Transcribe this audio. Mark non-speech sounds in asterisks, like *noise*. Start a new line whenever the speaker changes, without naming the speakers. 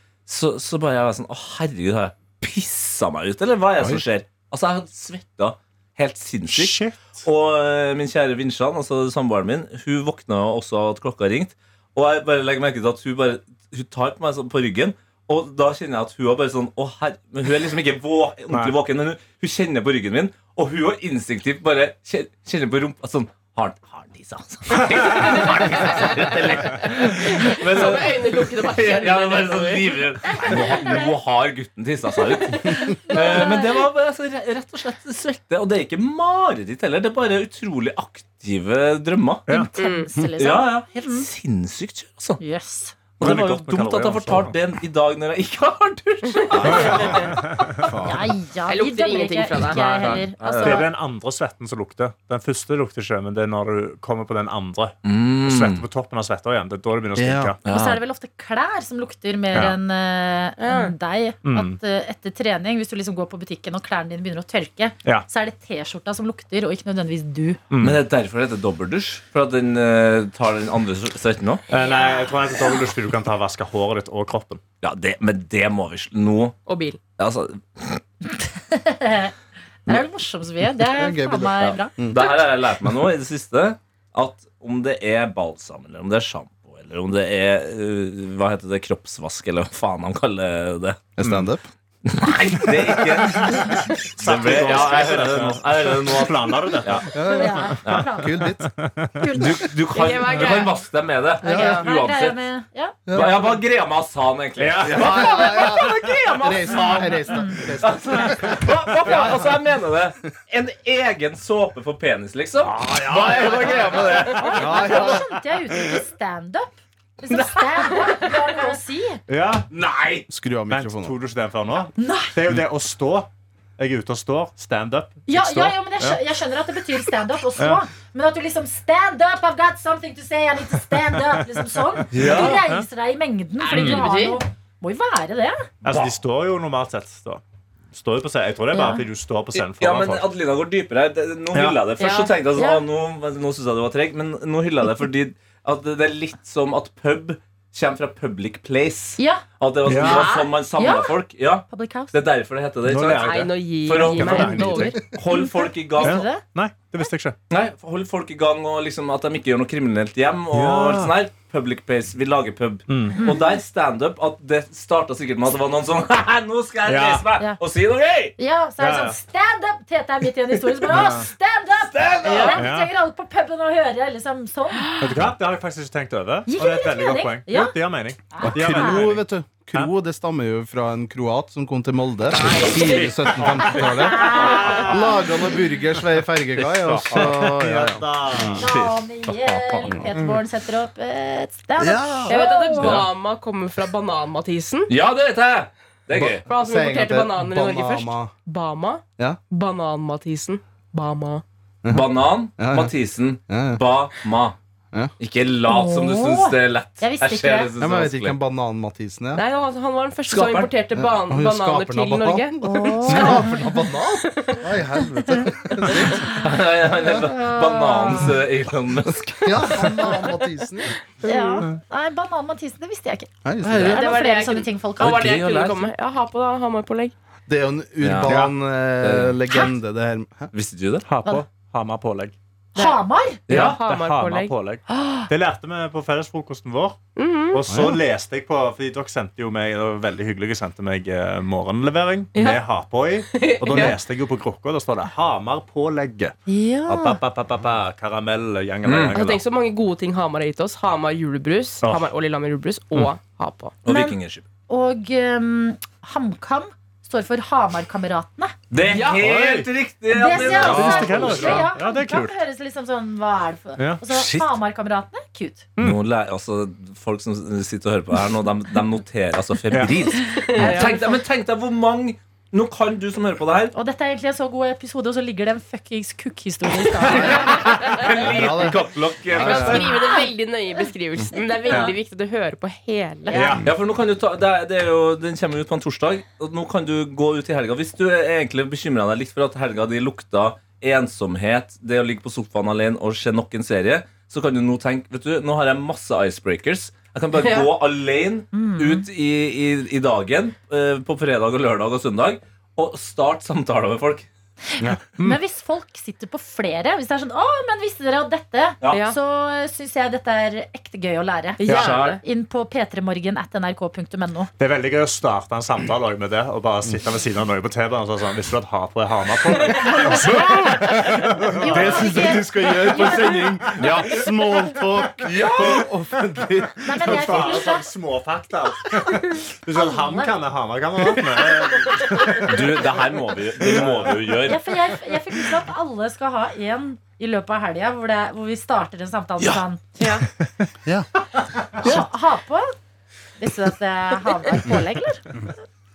så, så bare jeg var sånn Å herregud, har jeg pissa meg ut? Eller hva er det som skjer? Altså jeg hadde svetta helt sinnssykt
Shit.
Og eh, min kjære Vinsjan, altså samboeren min Hun våkna også av at klokka ringte Og jeg bare legger merke til at hun bare Hun tar på meg sånn på ryggen og da kjenner jeg at hun er bare sånn Å herre Men hun er liksom ikke vå ordentlig våken Men hun, hun kjenner på ryggen min Og hun er instinktivt bare kjen- kjenner på rumpa Sånn Har han- har han tissa? *laughs* Har han tissa? Men sånn,
Så
så,
med øynene lukkede bare
ja,
kjenner
det var
nedover.
sånn livredd. Nå, nå har gutten tissa seg ut. *laughs* Eh, Men det var bare, altså, re- rett og slett svette. Og det er ikke mareritt heller. Det er bare utrolig aktive drømmer.
Intense,
Mm. Ja,
liksom.
ja, Helt sinnssykt kjør, altså.
Yes.
Og det
Veldig
var jo
godt med
dumt at jeg
kalorier,
fortalte den i dag når jeg ikke har dusj.
Ja, ja,
Jeg
vi
lukter
dømmer
ingenting
ikke.
fra deg.
Ikke jeg heller.
Det er
Altså,
den andre svetten som lukter. Den første lukter ikke, men det er når du kommer på den andre. Og
Mm.
svetter på toppen av svetta igjen. Det er da det begynner å
Ja.
stinke.
og så er det vel ofte klær som lukter mer
Ja.
enn eh, enn deg.
Mm.
At eh, etter trening, hvis du liksom går på butikken og klærne dine begynner å tørke,
Ja.
så er det T-skjorta som lukter, og ikke nødvendigvis du.
Men det er derfor det heter dobbeldusj. For at den eh, tar den andre svetten òg.
Eh, nei, jeg tror jeg tar dobbeltdusj fordi du kan ta og vaske håret ditt og kroppen.
Ja, det, men det må vi sl- Nå
Og bil.
altså,
Det er vel morsomt, Sofie. Det er
Det er gøy
faen
bilde.
meg
Ja.
bra.
Det her har jeg lært meg nå i det siste. At om det er balsam, eller om det er sjampo, eller om det er øh, hva heter det, kroppsvask, eller hva faen han kaller det
Standup?
Nei, det er ikke det ble, ja, jeg hører det nå. Jeg hører det nå.
Planla du det?
Ja.
Ja.
Kul bit.
Du, du, kan,
Det var
du
gøy.
kan vaske deg med det.
ja.
Hva er greia
Uansett.
med ja.
Hva, ja, hva greia med Hassan, egentlig?
Ja.
Ja, ja, ja, ja. Reis deg.
*laughs*
Reis deg. Reis deg.
Altså, Hva, hva, faen? altså, jeg mener det. En egen såpe for penis, liksom? Hva er hva er greia med det?
Ja, ja.
Det er uttrykket standup. Liksom standup, hva har det å si?
Ja.
Nei!
Skru av
Men
mikrofonen.
tok du ikke den før nå?
Nei.
Det er jo det å stå. Jeg er ute og står. Standup.
Ja,
Stå.
ja, ja, men jeg, skjø- jeg skjønner at det betyr standup og så,
Ja.
men at du liksom Stand up, I've got something to say, I need to stand up. Liksom sånn.
Ja.
Du reiser deg i mengden. Fordi
det
du
det
har
betyr?
noe Må jo være det.
Altså, de står jo normalt sett. Da. Står jo på scenen. Jeg tror det er bare
Ja.
fordi du står på scenen
Ja,
foran
men
folk.
Adelina går dypere her. Det- Nå
Ja.
hyller jeg det. Først
Ja.
så tenkte jeg sånn,
Ja.
«Å, nå, nå synes jeg du var treg, men nå hyller jeg det fordi at det er litt som at pub kommer fra public place.
Ja.
At det var, sånn-
Ja.
det var sånn man samla
Ja.
folk. Ja,
Public house.
Det er derfor det heter det.
Nå
ikke sant?
Nei,
lærer jeg det.
nå gi,
For å-
gi meg
For å-
hendene over.
Hold folk i gang.
Ja.
Visste du det?
Nei, det visste jeg ikke.
Nei, hold folk i gang og liksom at de ikke gjør noe kriminelt hjem. Og
Ja.
alt sånn her Public place. Vi lager pub. Og der standup at det starta sikkert med at det var noen som *laughs* «Haha, Nå skal jeg
Ja.
reise meg
Ja.
og si noe gøy!
Ja, så er det
Ja, ja.
sånn stand up! Tete er midt i en historie. Så bare, «Å, stand up! Ja. Den
Ja.
trenger alle på puben å høre. Liksom sånn.
*gasps* Vet du hva? Det har jeg faktisk ikke tenkt over. Og
Gir
det er et
det litt
veldig godt
mening?
poeng.
Ja. Ah.
Jo, det gir mening. Det gir veldig
Kro,
mening.
vet du. Kro det stammer jo fra en kroat som kom til Molde på 1750-tallet. Laga noen burgers ved ei fergekai, og så ja, ja.
Daniel Peterborn setter opp et stand up.
Ja.
Jeg vet at det Bama kommer fra Banan-Mathisen.
Ja, det vet jeg! Det er gøy.
For han som
Si en gang
importerte
til.
bananer i Norge først.
Banama.
Bama.
Ja.
Banan-Mathisen. Bama.
Banan,
Ja, ja.
Mathisen,
Ja, ja.
Ba-ma. Ikke lat som du
Åh.
syns det er lett.
Jeg visste
ser
ikke det.
det som
Ja, men jeg vet
vanskelig.
ikke
*laughs*
hvem Banan-Mathisen er.
Nei, altså, han, han var den første som
Skaperen.
importerte ban
Ja, han er jo
bananer
skaperen av
til
banan.
Norge.
Skaperen av
*laughs*
banan? Nei, helvete.
Han er Bananens eh, Elon Musk.
Ja, Banan-Mathisen. ja.
Ja. Nei, Banan Mathisen, det visste jeg ikke.
Nei, visste
Det,
det.
var
var det
flere
jeg
sånne
kunne-
ting folk
Han
har.
var det jeg
gøy å
kunne
lære.
komme. Ja, ha på da, Hamar-pålegg.
det er jo en urban eh, legende, det her. Hæ?
Visste du det?
Ha på. Hamar pålegg.
Hamar!
Ja, det er Hamar
Hamar-pålegg.
pålegg. Det lærte vi på fellesfrokosten vår. Og så leste jeg på Fordi dere sendte jo meg det var veldig hyggelig, dere sendte meg eh, morgenlevering med ha på i. Og da leste jeg jo på krukka, da står det Hamar pålegget.
Ah.
Ja.
Appa, appa, appa, appa, Karamell, jangela,
Altså,
jangela.
tenk så mange gode ting Hamar har gitt oss. Hamar julebrus,
Åh.
Hamar og Lillehammer julebrus, og ha på.
Og
Men-
vikingskip.
Og ehm, HamKam står for Hamarkameratene.
Det er
Ja.
helt riktig!
Det
Anne.
synes jeg også
visste
er
ikke jeg heller.
koselig. Ja,
Ja, det er
HamKam
kult.
høres liksom sånn Hva er det for
Ja.
Og så
Shit.
Hamarkameratene. Cute.
Nå lærer, altså, folk som sitter og hører på her nå, de, de noterer altså febrilsk. Tenk deg, men tenk deg hvor mange Nå kan du som hører på det her,
Og dette er egentlig en så god episode, og så ligger det en fuckings kukkhistorie i starten.
en liten kattelokk.
Vi kan skrive det veldig nøye i beskrivelsen. Det er veldig viktig at du hører på hele.
Ja, for nå kan du ta, det er, det er jo, Den kommer ut på en torsdag, og nå kan du gå ut i helga. Hvis du er egentlig bekymra deg litt for at helga di lukta ensomhet, det å ligge på sofaen alene og se nok en serie, så kan du nå tenke Vet du, nå har jeg masse icebreakers. Jeg kan bare
Ja.
gå alene ut i, i, i dagen eh, på fredag og lørdag og søndag og starte samtaler med folk.
Men hvis folk sitter på flere, hvis det er sånn 'Å, men visste dere at dette?'
Ja.
Så syns jeg dette er ekte gøy å lære.
Gjerne.
Inn på p3morgen at nrk.no.
Det er veldig gøy å starte en samtale også med det og bare sitte ved siden av noen på TV-en og så sånn Visste du at ha på er Hamar pålegg?
Jo, ikke-
skal gjøre på sending. Ja, Smalltalk på offentlig
Nei, men jeg fikk lyst til å-
Småfakta. *laughs* Du sier at han kan er Hamar-kameratene.
Du, det her må vi, det må vi jo
Ja,
gjøre.
for jeg, jeg fikk lyst til at alle skal ha en i løpet av helga hvor, det- hvor vi starter en samtale
Ja.
sånn.
Ja.
Ja.
Ha, ha på. Visste du at det er havnar pålegg, eller?